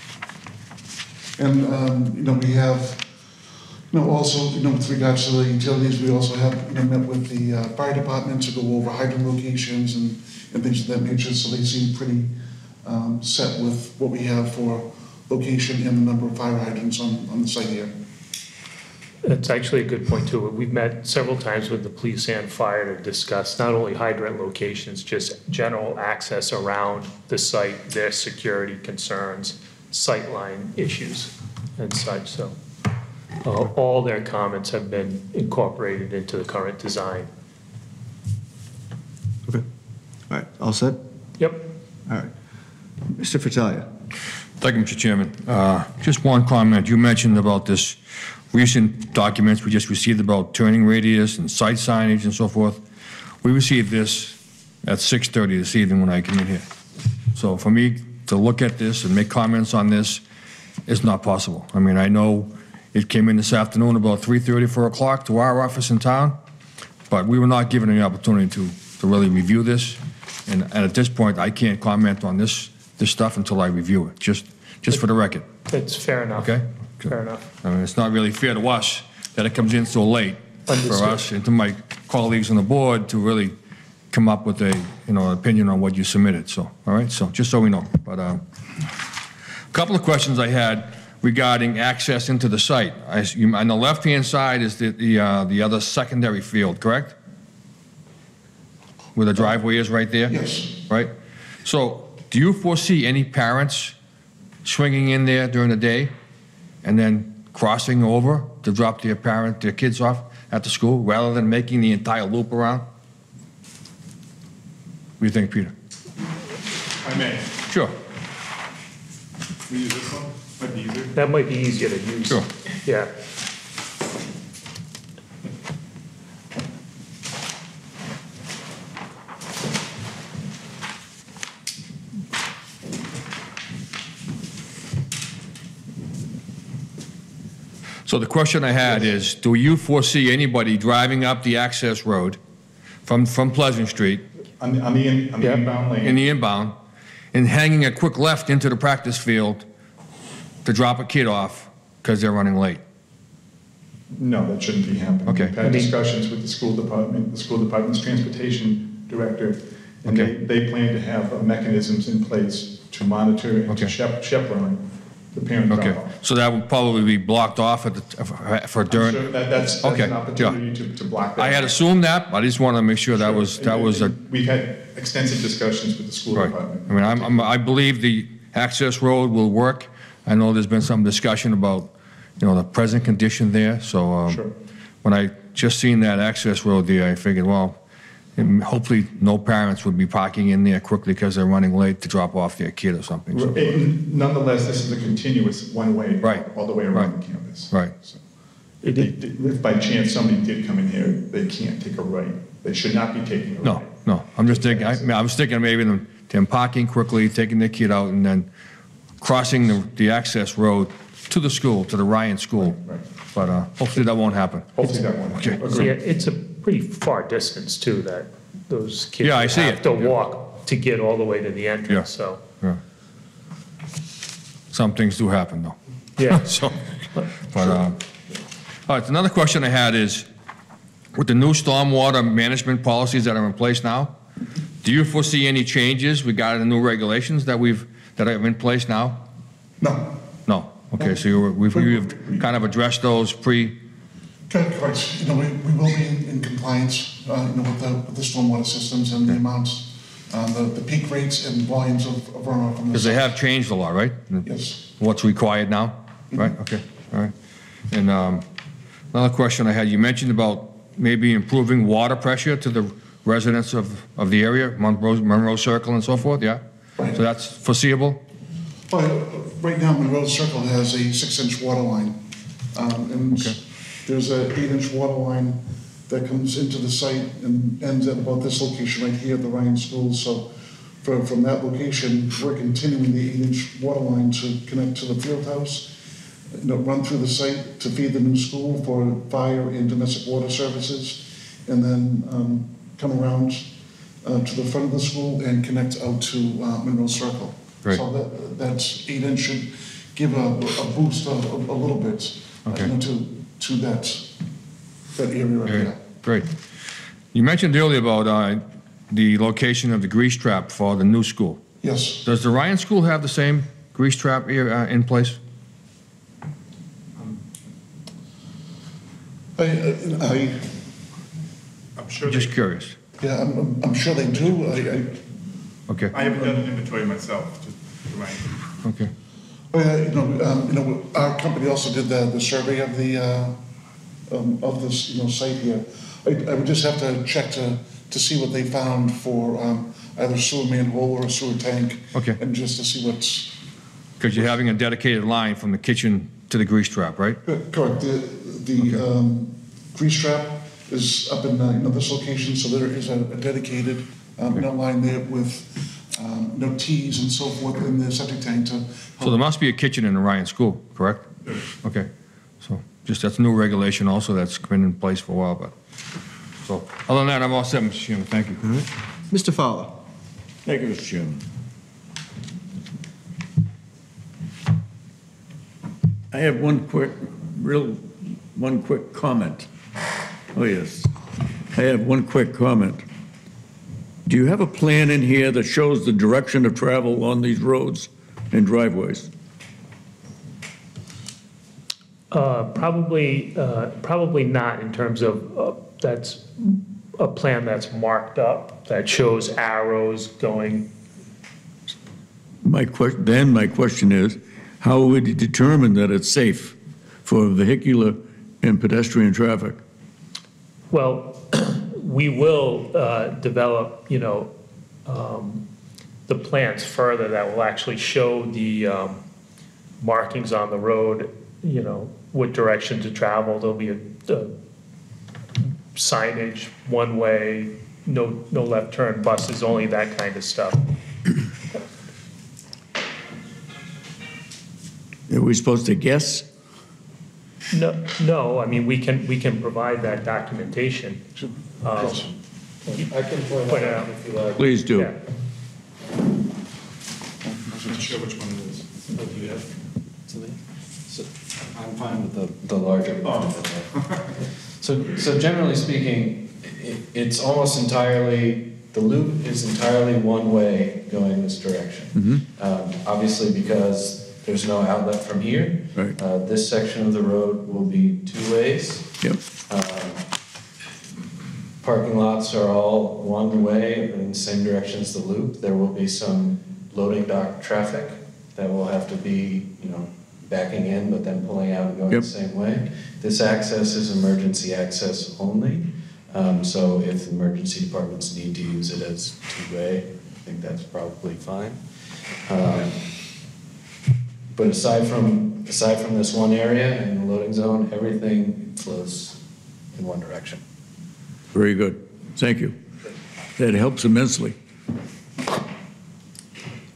And, um, you know, we have, you know, also, you know, with regards to the utilities, we also have, you know, met with the uh, fire department to go over hydrant locations and, and things of that nature, so they seem pretty um, set with what we have for location and the number of fire hydrants on, on the site here. That's actually a good point, too. We've met several times with the police and fire to discuss not only hydrant locations, just general access around the site, their security concerns, sightline issues and such, so. uh, All their comments have been incorporated into the current design. Okay. All right, all set? Yep. All right. Mr. Fratelli? Thank you, Mr. Chairman. Uh, Just one comment. You mentioned about this recent documents we just received about turning radius and site signage and so forth. We received this at 6:30 this evening when I came in here. So for me to look at this and make comments on this is not possible. I mean, I know it came in this afternoon about 3:30, 4 o'clock to our office in town, but we were not given any opportunity to, to really review this. And and at this point, I can't comment on this, this stuff until I review it, just, just for the record, It's fair enough. okay? Fair enough. I mean, it's not really fair to us that it comes in so late for Understood. us and to my colleagues on the board to really come up with a, you know, opinion on what you submitted, so, all right? So, just so we know. But, um, a couple of questions I had regarding access into the site. I s- you- On the left-hand side is the, the, uh, the other secondary field, correct? Where the driveway is right there? Yes. Right? So, do you foresee any parents swinging in there during the day and then crossing over to drop their parent, their kids off at the school, rather than making the entire loop around? What do you think, Peter? I may. Sure, We use this one? Might be easier. That might be easier to use. Sure. Yeah. So the question I had is, do you foresee anybody driving up the access road from, from Pleasant Street On the, on the in- on the Yeah. inbound lane. in the inbound and hanging a quick left into the practice field to drop a kid off because they're running late? No, that shouldn't be happening. Okay. We've had discussions with the school department, the school department's transportation director, and they, Okay. they plan to have uh, mechanisms in place to monitor and to Okay. shep- chaperone the parent Okay, drop-off. so that would probably be blocked off at the, for during, that, that's, that's Okay, an yeah. opportunity to, to block that. I had assumed that, but I just wanted to make sure that was, that was a, We've had extensive discussions with the school right. department. I mean, I'm, I'm- I believe the access road will work. I know there's been some discussion about, you know, the present condition there, so. um, Sure. When I just seen that access road there, I figured, well, and hopefully no parents would be parking in there quickly because they're running late to drop off their kid or something. so- And Nonetheless, this is a continuous one-way. Right. All the way around Right. the campus. Right. So If they, if by chance somebody did come in here, they can't take a right. They should not be taking a right. No, no, I'm just thinking, I mean, I was thinking maybe them, them parking quickly, taking their kid out, and then crossing the, the access road to the school, to the Ryan School. Right. But uh, hopefully that won't happen. Hopefully that won't. Okay. Agreed. See, it's a pretty far distance too, that those kids Yeah, I see have it. to Yeah. walk to get all the way to the Yeah. entrance, so, Yeah. Some things do happen, though. yeah. So, but, um, all right, another question I had is, with the new stormwater management policies that are in place now, do you foresee any changes regarding the new regulations that we've, that are in place now? No, No, okay, so you were- we've, we've kind of addressed those pre, correct, correct. You know, we, we will be in in compliance, uh, you know, with the, with the stormwater systems and the amounts, uh, the, the peak rates and volumes of of runoff from the. because they have changed a lot, right? Yes, What's required now? right? Okay, all right. And um, another question I had, you mentioned about maybe improving water pressure to the residents of, of the area, Monroe, Monroe Circle and so forth, yeah? Right. So that's foreseeable? Well, right now, Monroe Circle has a six-inch water line. um, And Okay. there's an eight-inch water line that comes into the site and ends at about this location right here at the Ryan School. So from, from that location, we're continuing the eight-inch water line to connect to the field house, you know, run through the site to feed the new school for fire and domestic water services, and then um, come around uh, to the front of the school and connect out to uh, Monroe Circle. Great. So that, that eight inch should give a, a boost a, a little bit, uh, you know, to, to that, that area right Great, You mentioned earlier about uh, the location of the grease trap for the new school. Yes, Does the Ryan School have the same grease trap here, uh, in place? I, I, I'm sure, Just curious. yeah, I'm- I'm, I'm sure they do, I, I, Okay, I haven't done an inventory myself, just, right. okay. Oh, yeah, you know, um, you know, our company also did the, the survey of the, uh, um, of this, you know, site here. I, I would just have to check to, to see what they found for, um, either sewer manhole or a sewer tank. Okay. And just to see what's, Because you're having a dedicated line from the kitchen to the grease trap, right? correct, the, the, um, grease trap is up in, uh, you know, this location, so there is a a dedicated, um, know, line there with, um, know, Ts and so forth in the septic tank to. So there must be a kitchen in Orion School, correct? Okay, so just, that's new regulation also that's been in place for a while, but, so, other than that, I'm all set, Mr. Chairman, thank you. Mr. Fowler? Thank you, Mr. Chairman. I have one quick, real, one quick comment. Oh, yes. I have one quick comment. Do you have a plan in here that shows the direction of travel on these roads and driveways? Uh, Probably, uh, probably not in terms of, uh, that's a plan that's marked up, that shows arrows going. My question, then my question is, how would you determine that it's safe for vehicular and pedestrian traffic? Well, we will uh, develop, you know, um, the plans further that will actually show the um, markings on the road, you know, what direction to travel. There'll be a a signage, one way, no, no left turn buses, only that kind of stuff. Are we supposed to guess? No, no, I mean, we can, we can provide that documentation. Um, I can point Point it it out out. if you like. Please do. yeah. I'm not sure which one it is. Oh, do you have something? So, I'm fine with the, the larger. So, so generally speaking, i it's almost entirely, the loop is entirely one way going this direction. Um, Obviously, because there's no outlet from here. Right. Uh, this section of the road will be two ways. Yep. Um, Parking lots are all one way in the same direction as the loop. There will be some loading dock traffic that will have to be, you know, backing in, but then pulling out and going Yep. the same way. This access is emergency access only. Um, so if emergency departments need to use it as two-way, I think that's probably fine. Um, But aside from, aside from this one area and the loading zone, everything flows in one direction. Very good. Thank you. That helps immensely.